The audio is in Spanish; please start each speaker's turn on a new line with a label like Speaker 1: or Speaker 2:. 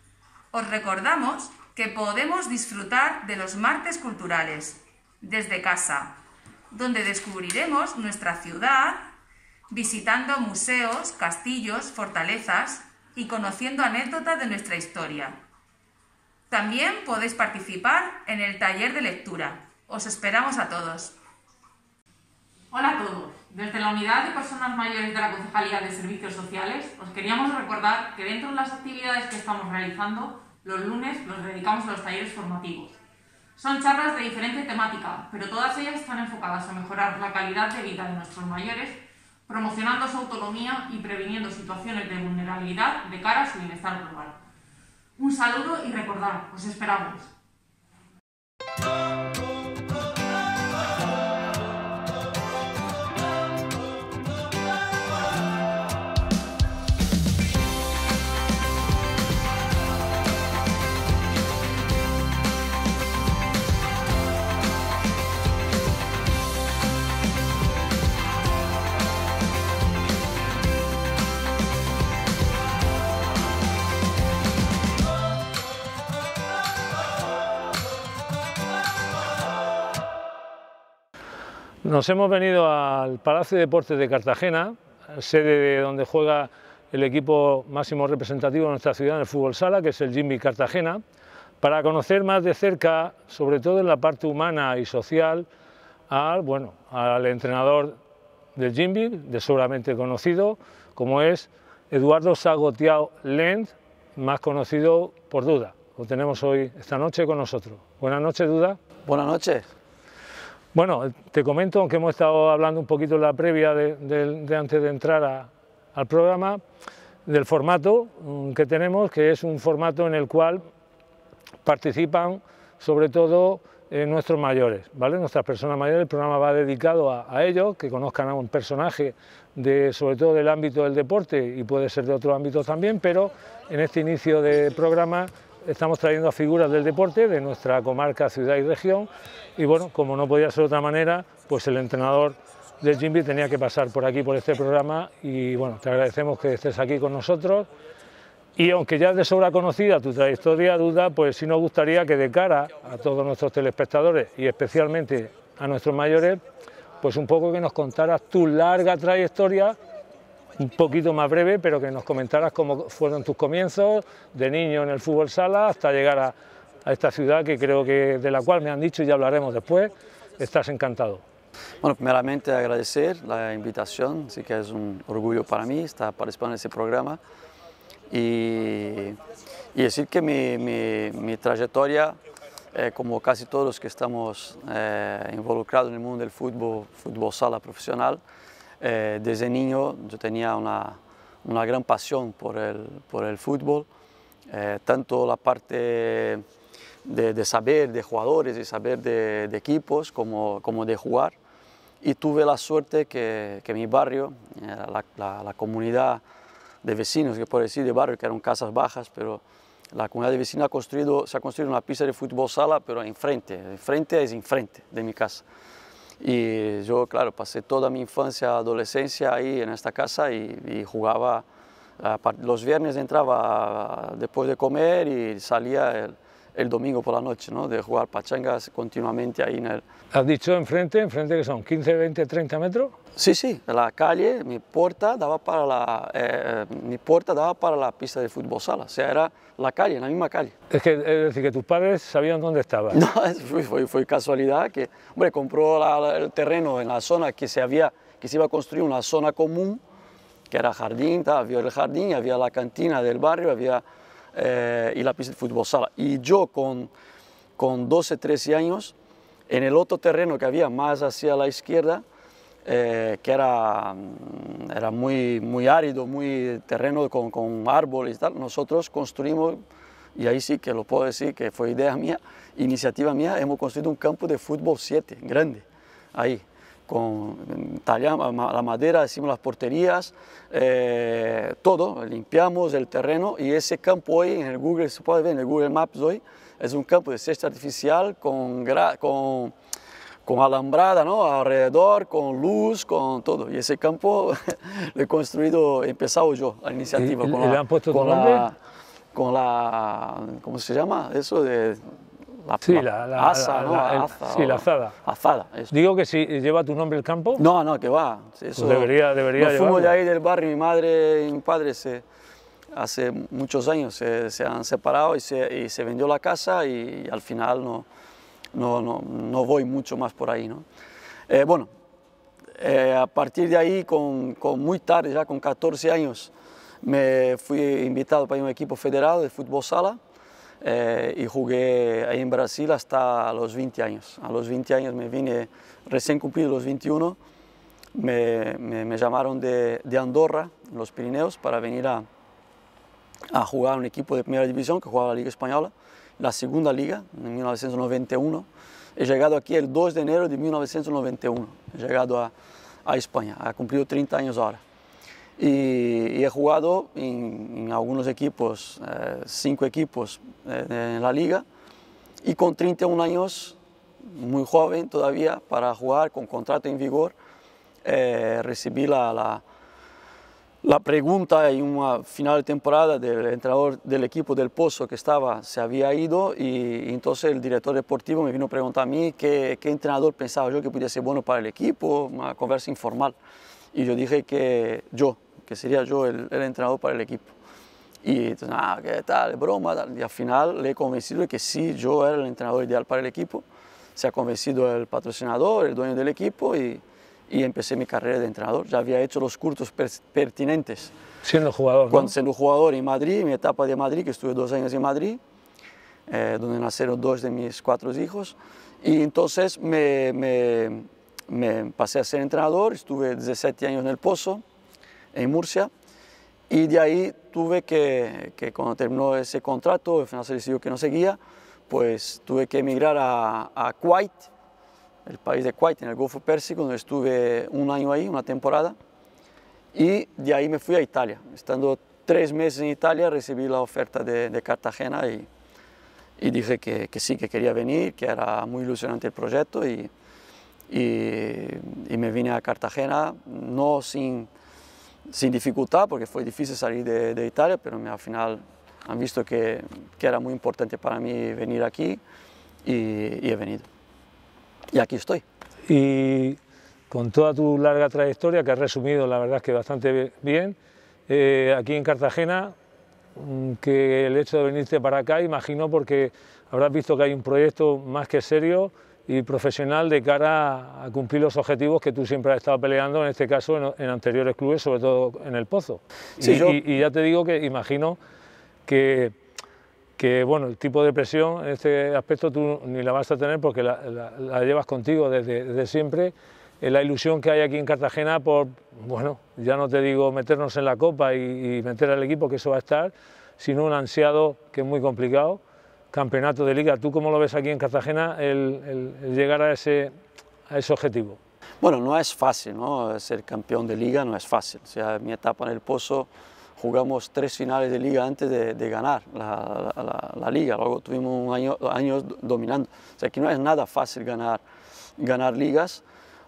Speaker 1: os recordamos que podemos disfrutar de los martes culturales desde casa, donde descubriremos nuestra ciudad visitando museos, castillos, fortalezas y conociendo anécdotas de nuestra historia. También podéis participar en el taller de lectura. Os esperamos a todos.
Speaker 2: Hola a todos. Desde la Unidad de Personas Mayores de la Concejalía de Servicios Sociales os queríamos recordar que dentro de las actividades que estamos realizando, los lunes los dedicamos a los talleres formativos. Son charlas de diferente temática, pero todas ellas están enfocadas a mejorar la calidad de vida de nuestros mayores, promocionando su autonomía y previniendo situaciones de vulnerabilidad de cara a su bienestar global. Un saludo y recordad, os esperamos.
Speaker 3: Nos hemos venido al Palacio de Deportes de Cartagena, sede de donde juega el equipo máximo representativo de nuestra ciudad en el fútbol sala, que es el Jimmy Cartagena, para conocer más de cerca, sobre todo en la parte humana y social, al, bueno, al entrenador del Jimmy, de seguramente conocido, como es Eduardo Sagotiao Lenz, más conocido por Duda. Lo tenemos hoy, esta noche con nosotros. Buenas noches, Duda.
Speaker 4: Buenas noches.
Speaker 3: Bueno, te comento, aunque hemos estado hablando un poquito en la previa de, antes de entrar al programa, del formato mm, que tenemos, que es un formato en el cual participan sobre todo eh, nuestros mayores, ¿vale? nuestras personas mayores, el programa va dedicado a, a, ellos, que conozcan a un personaje de, sobre todo del ámbito del deporte y puede ser de otros ámbitos también, pero en este inicio de programa estamos trayendo a figuras del deporte de nuestra comarca, ciudad y región. Y bueno, como no podía ser de otra manera, pues el entrenador del Jimby tenía que pasar por aquí, por este programa. Y bueno, te agradecemos que estés aquí con nosotros. Y aunque ya es de sobra conocida tu trayectoria, Duda, pues sí nos gustaría que de cara a todos nuestros telespectadores y especialmente a nuestros mayores, pues un poco que nos contaras tu larga trayectoria un poquito más breve, pero que nos comentaras cómo fueron tus comienzos de niño en el fútbol sala hasta llegar a, esta ciudad que creo que de la cual me han dicho y ya hablaremos después, estás encantado.
Speaker 4: Bueno, primeramente agradecer la invitación, sí que es un orgullo para mí estar participando en ese programa y, decir que mi, trayectoria, eh, como casi todos los que estamos eh, involucrados en el mundo del fútbol, fútbol sala profesional, eh, desde niño yo tenía una, una gran pasión por el, por el fútbol, eh, tanto la parte de, de, saber de jugadores y saber de, de, equipos como, como de jugar. Y tuve la suerte que, que mi barrio, la, la, la, comunidad de vecinos, que puedo decir de barrio, que eran casas bajas, pero la comunidad de vecinos ha construido, se ha construido una pista de fútbol sala, pero enfrente, enfrente es enfrente de mi casa. Y yo, claro, pasé toda mi infancia, adolescencia ahí en esta casa y, jugaba. Los viernes entraba después de comer y salía el, domingo por la noche, ¿no? de jugar pachangas continuamente ahí en el...
Speaker 3: ¿Has dicho enfrente? ¿Enfrente que son 15, 20, 30 metros?
Speaker 4: Sí, sí, la calle, mi puerta daba para la, eh, mi puerta daba para la pista de fútbol sala, o sea, era la calle, la misma calle.
Speaker 3: Es, que, es decir, que tus padres sabían dónde estaba.
Speaker 4: No, fue, fue, casualidad que, hombre, compró el terreno en la zona que se, había, que se iba a construir una zona común, que era jardín, había el jardín, había la cantina del barrio, había, eh, y la pista de fútbol sala. Y yo con, con 12, 13 años, en el otro terreno que había más hacia la izquierda, eh, que era, mm, era muy, muy árido, muy terreno con, con, árboles y tal, nosotros construimos, y ahí sí que lo puedo decir que fue idea mía, iniciativa mía, hemos construido un campo de fútbol 7, grande, ahí, con tallamos la madera, hicimos las porterías, eh, todo, limpiamos el terreno y ese campo hoy en el Google, se puede ver en el Google Maps hoy, es un campo de cesta artificial con, con con alambrada ¿no? alrededor, con luz, con todo. Y ese campo lo he construido, he empezado yo, la iniciativa.
Speaker 3: ¿Y,
Speaker 4: con la,
Speaker 3: han puesto
Speaker 4: con
Speaker 3: nombre?
Speaker 4: La, con la, ¿cómo se llama? Eso de... La,
Speaker 3: Sí, la, la-
Speaker 4: asa, ¿no?
Speaker 3: la-
Speaker 4: Aza
Speaker 3: sí, la azada.
Speaker 4: Azada, eso.
Speaker 3: Digo que si lleva tu nombre el campo,
Speaker 4: No, no, que va. Eso,
Speaker 3: debería- debería
Speaker 4: Nos fuimos de ahí del barrio, mi madre y mi padre se, hace muchos años se, se han separado y se, y se vendió la casa y, al final no, no, no, no voy mucho más por ahí. ¿no? Eh, bueno, eh, a partir de ahí, con, con muy tarde, ya con 14 años, me fui invitado para un equipo federado de fútbol sala eh, y jugué ahí en Brasil hasta los 20 años. A los 20 años me vine, recién cumplido los 21, me, me- me llamaron de, de Andorra, en los Pirineos, para venir a, a jugar a un equipo de primera división que jugaba la Liga Española, la segunda liga, en 1991. He llegado aquí el 2 de enero de 1991, he llegado a, a España, ha cumplido 30 años ahora. Y, y he jugado en, en algunos equipos, eh, cinco equipos eh, en la liga, y con 31 años, muy joven todavía, para jugar con contrato en vigor, eh, recibí la, la, la pregunta en una final de temporada del entrenador del equipo del Pozo que estaba, se había ido y, y entonces el director deportivo me vino a preguntar a mí qué, qué entrenador pensaba yo que podía ser bueno para el equipo, una conversa informal. Y yo dije que yo, que sería yo el, el entrenador para el equipo. Y entonces, ah, ¿qué tal? Broma. tal. Y al final le he convencido de que sí, yo era el entrenador ideal para el equipo. Se ha convencido el patrocinador, el dueño del equipo y, y empecé mi carrera de entrenador. Ya había hecho los cursos per- pertinentes
Speaker 3: siendo jugador. ¿no?
Speaker 4: cuando siendo jugador en Madrid, mi etapa de Madrid, que estuve dos años en Madrid, eh, donde nacieron dos de mis cuatro hijos. Y entonces me, me- me pasé a ser entrenador, estuve 17 años en el Pozo, en Murcia, y de ahí tuve que, que cuando terminó ese contrato, al final se decidió que no seguía, pues tuve que emigrar a, a Kuwait, el país de Kuwait, en el Golfo Pérsico, donde estuve un año ahí, una temporada, y de ahí me fui a Italia. Estando tres meses en Italia, recibí la oferta de, de Cartagena y, y dije que, que sí, que quería venir, que era muy ilusionante el proyecto y, y, y me vine a Cartagena, no sin, sin dificultad, porque fue difícil salir de, de Italia, pero me- al final han visto que, que era muy importante para mí venir aquí y, y he venido. Y aquí estoy.
Speaker 3: Y con toda tu larga trayectoria, que has resumido la verdad es que bastante bien, eh, aquí en Cartagena, mm, que el hecho de venirte para acá, imagino porque habrás visto que hay un proyecto más que serio y profesional de cara a, cumplir los objetivos que tú siempre has estado peleando, en este caso en, en anteriores clubes, sobre todo en el Pozo.
Speaker 4: Sí,
Speaker 3: y,
Speaker 4: yo-
Speaker 3: y- y ya te digo que imagino que, que bueno, el tipo de presión en este aspecto tú ni la vas a tener porque la, la- la llevas contigo desde, desde siempre. Eh, La ilusión que hay aquí en Cartagena por, bueno, ya no te digo meternos en la copa y, y meter al equipo, que eso va a estar, sino un ansiado que es muy complicado, campeonato de liga. ¿Tú cómo lo ves aquí en Cartagena el, el- el llegar a ese, a ese objetivo?
Speaker 4: Bueno, no es fácil, ¿no? Ser campeón de liga no es fácil. O sea, mi etapa en el Pozo jugamos tres finales de liga antes de, de ganar la, la- la- la liga. Luego tuvimos un año, años dominando. O sea, que no es nada fácil ganar, ganar ligas.